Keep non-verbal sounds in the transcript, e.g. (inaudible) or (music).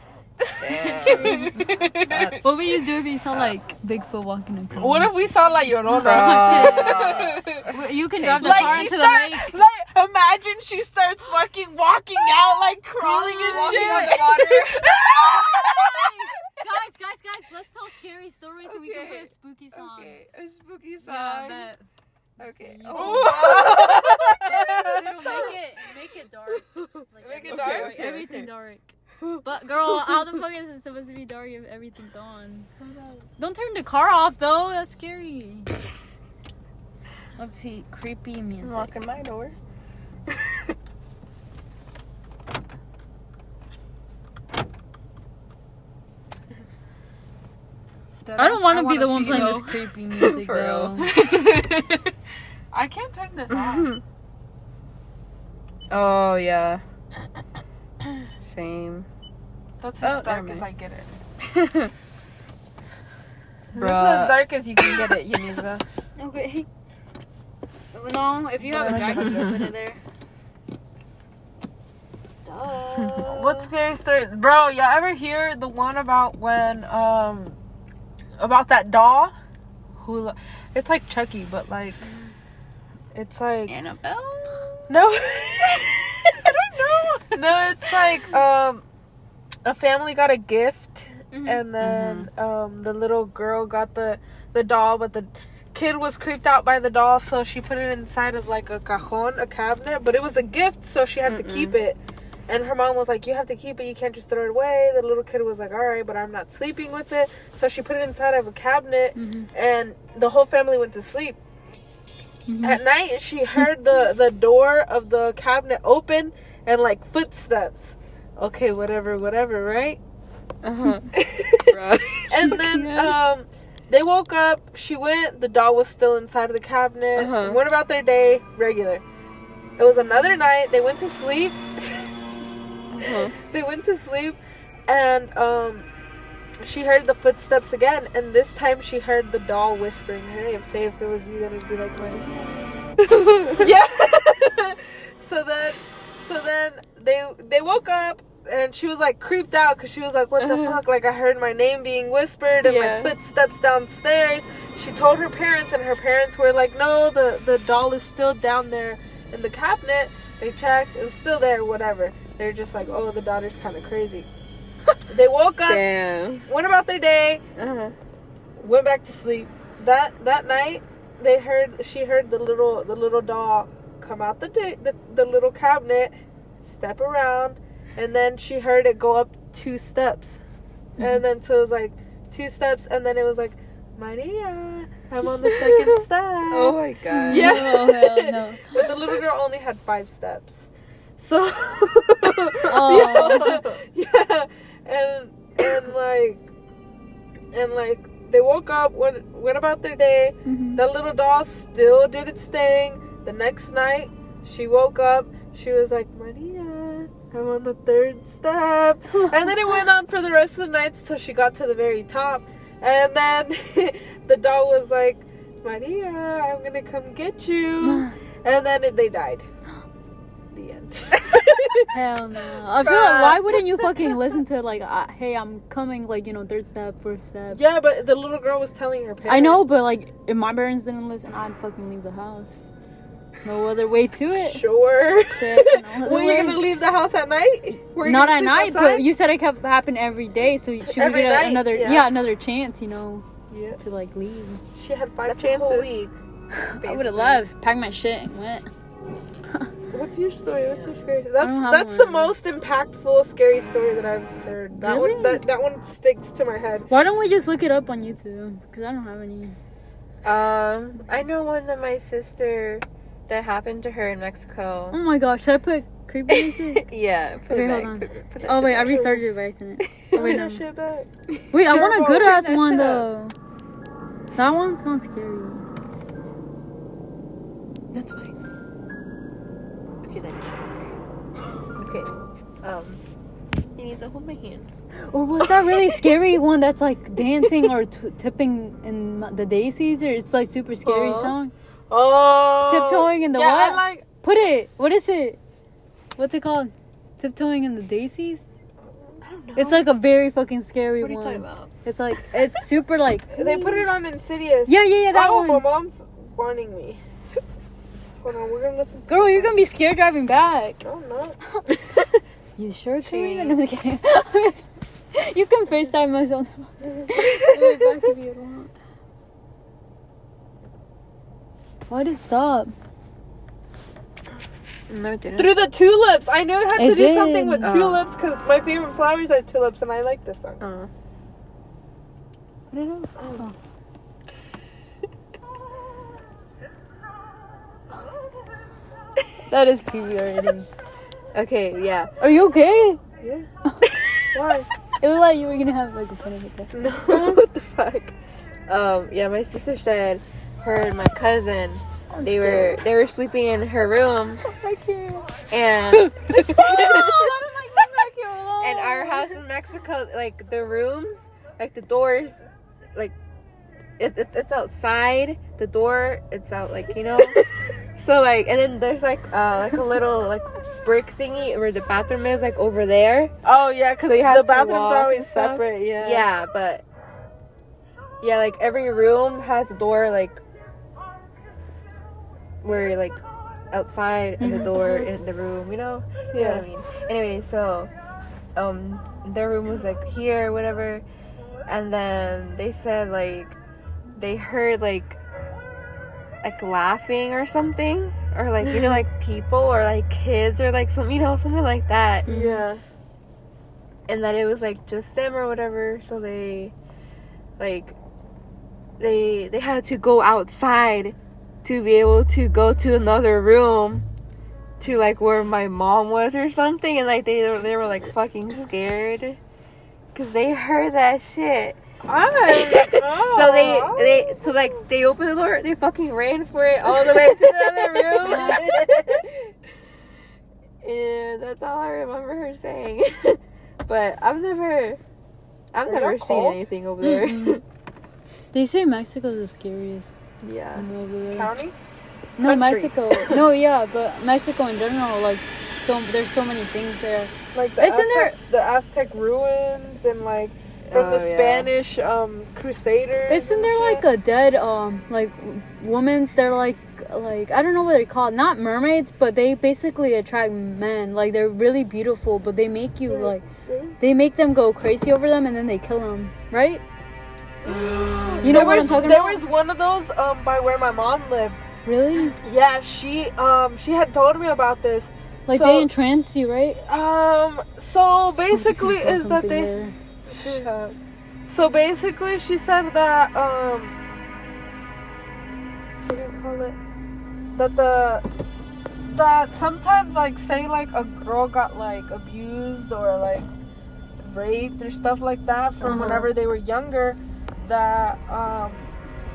Damn. That's- What would you do if you saw, like, Bigfoot walking in the What if we saw like Llorona? Oh, Bruh. You can drive the like car she into the lake. like imagine she starts fucking walking out, like crawling and Walking shit. on the (laughs) water. guys, guys, guys, let's tell scary stories so we can Okay. play a spooky song. Okay, a spooky Yeah, song. bet. okay. Yeah. Oh. It'll make it make it dark. Like, Make it dark? Okay, Everything okay. dark. But girl, how the fuck is it supposed to be dark if everything's on? Don't turn the car off though. That's scary. (laughs) Let's see, creepy music. locking my door. I don't want to be the one playing though. this creepy (laughs) music For real. though. (laughs) I can't turn this off. oh yeah. Same. That's Oh, as never dark as. I get it. (laughs) This is as dark as you can get it, Yuniza. Okay. No, if you have a jacket, you can put it there. What scary stories, bro? Y'all ever hear the one about when um about that doll who? It's like Chucky, but like it's like Annabelle. no. (laughs) I don't know. No, it's like um a family got a gift Mhm. and then um the little girl got the the doll but the kid was creeped out by the doll so she put it inside of like a cajon a cabinet but it was a gift so she had to keep it and her mom was like you have to keep it. You can't just throw it away. The little kid was like all right but i'm not sleeping with it. So she put it inside of a cabinet Mhm. and the whole family went to sleep. Mhm. at night she heard the the door of the cabinet open and like footsteps. Okay whatever whatever right? (laughs) Uh huh. (laughs) and then um they woke up. She went. The doll was still inside of the cabinet. Uh-huh. went about their day regular. It was another night. They went to sleep (laughs) Uh-huh. they went to sleep and um she heard the footsteps again and this time she heard the doll whispering her name say if it was you then it'd be like my (laughs) yeah. (laughs) So then so then they they woke up and she was like creeped out because she was like what the Uh-huh. fuck? Like i heard my name being whispered and Yeah. my footsteps downstairs. She told her parents and her parents were like no the the doll is still down there in the cabinet. They checked. It was still there whatever they're just like oh the daughter's kind of crazy (laughs) they woke up Damn. went about their day Uh huh. went back to sleep. That that night, they heard she heard the little the little doll come out the da- the, the little cabinet, step around, and then she heard it go up two steps, and then so it was like two steps, and then it was like Maria, I'm on the second (laughs) step. Oh my god. Yeah. No, hell no. (laughs) But the little girl only had five steps. So (laughs) Oh. yeah. And and like and like they woke up, went went about their day. Mhm. The little doll still did its thing. The next night she woke up, she was like, Maria, I'm on the third step. And then it went on for the rest of the nights till she got to the very top. And then (laughs) the doll was like, Maria, I'm gonna come get you. (gasps) And then it, they died. The (laughs) end. Hell no. I feel like why wouldn't you fucking listen to it like, uh, hey, I'm coming, like, you know, third step, first step. yeah, but the little girl was telling her parents. I know, but like, if my parents didn't listen, I'd fucking leave the house. No other way to it. Sure. Shit, no (laughs) other Were you way. gonna leave the house at night? Were you Not at night, outside? but you said it kept happening every day, so she would Every get night, another, yeah. yeah. another chance, you know, Yeah. to like leave. She had five That's a whole chances. week. (laughs) I would have left, packed my shit, and went. What's your story? What's your scary? That's don't have that's the most impactful scary story that I've heard. That Really? one that, that one sticks to my head. Why don't we just look it up on YouTube? Because I don't have any. Um, I know one that my sister that happened to her in Mexico. Oh my gosh, should I put creepy music? (laughs) yeah, put Okay, it hold on. Put, put Oh wait, I restarted it by accident. (laughs) Oh, wait, no. Shit. Wait, I want a good ass one shit up. though. That one's not scary. That's fine. He needs to hold my hand. Or was that really scary one that's like dancing or t- tipping in the daisies? Or it's like super scary Huh? song? Oh, Tiptoeing in the yeah, what? I like. Put it. What is it? What's it called? Tiptoeing in the daisies? I don't know. It's like a very fucking scary one. What are you one. talking about? It's like it's super like (laughs) they put it on Insidious. Yeah, yeah, yeah, that oh, one. my mom's warning me. (laughs) Hold on, we're gonna listen. Girl, you're gonna be scared driving back. No, I'm not. (laughs) You sure, She- Karina? No, I'm just kidding. (laughs) you can FaceTime us on the (laughs) back if you want. Why did it stop? No, it didn't. Through the tulips. I knew it had It to do something with Oh. tulips because my favorite flowers are tulips, and I like this song. Oh. Put it up. Oh. oh. (laughs) That is creepy already. Okay, yeah. Are you okay? Yeah. (laughs) Why? It looked like you were gonna have like a panic attack. No, (laughs) what the fuck? Um, yeah, my sister said her and my cousin they were they were sleeping in her room I can't. and (laughs) Oh, and our house in Mexico, like the rooms, like the doors, like it, it's it's outside. The door, it's out, like you know. so like, and then there's like uh like a little like brick thingy where the bathroom is, like over there. Oh yeah, because They had the bathrooms are always separate. Yeah. Yeah, but yeah, like every room has a door, like where like outside and the door in the room, you know. You know what I mean? Anyway, so um their room was like here, whatever. And then they said like they heard like like laughing or something. Or like you know, like (laughs) people or like kids or like some you know, something like that. Yeah. And that it was like just them or whatever, so they like they they had to go outside to be able to go to another room to like where my mom was or something and like they they were like fucking scared cuz they heard that shit. I. (laughs) So they they so like they opened the door, they fucking ran for it all the way to the other (laughs) room. (laughs) and that's all I remember her saying. but I've never I've Are never seen cold? anything over there. They say Mexico's the scariest yeah. one over there. county. No, Country. Mexico. No, yeah, but Mexico in general, like, so there's so many things there. Like the Isn't there- the Aztec ruins and like from Oh, the yeah. Spanish um crusaders. Isn't there like a dead um like women's? They're like like I don't know what they're called. Not mermaids, but they basically attract men. Like they're really beautiful, but they make you like they make them go crazy over them, and then they kill them. Right? (gasps) You know there what was, I'm talking there about? was one of those um by where my mom lived. Really? Yeah, she um she had told me about this. Like So- they entrance you, right? Um so basically (laughs) is that they there. Up. So basically, she said that um, what do you call it? That the that sometimes like say like a girl got like abused or like raped or stuff like that from Uh-huh. whenever they were younger, that um.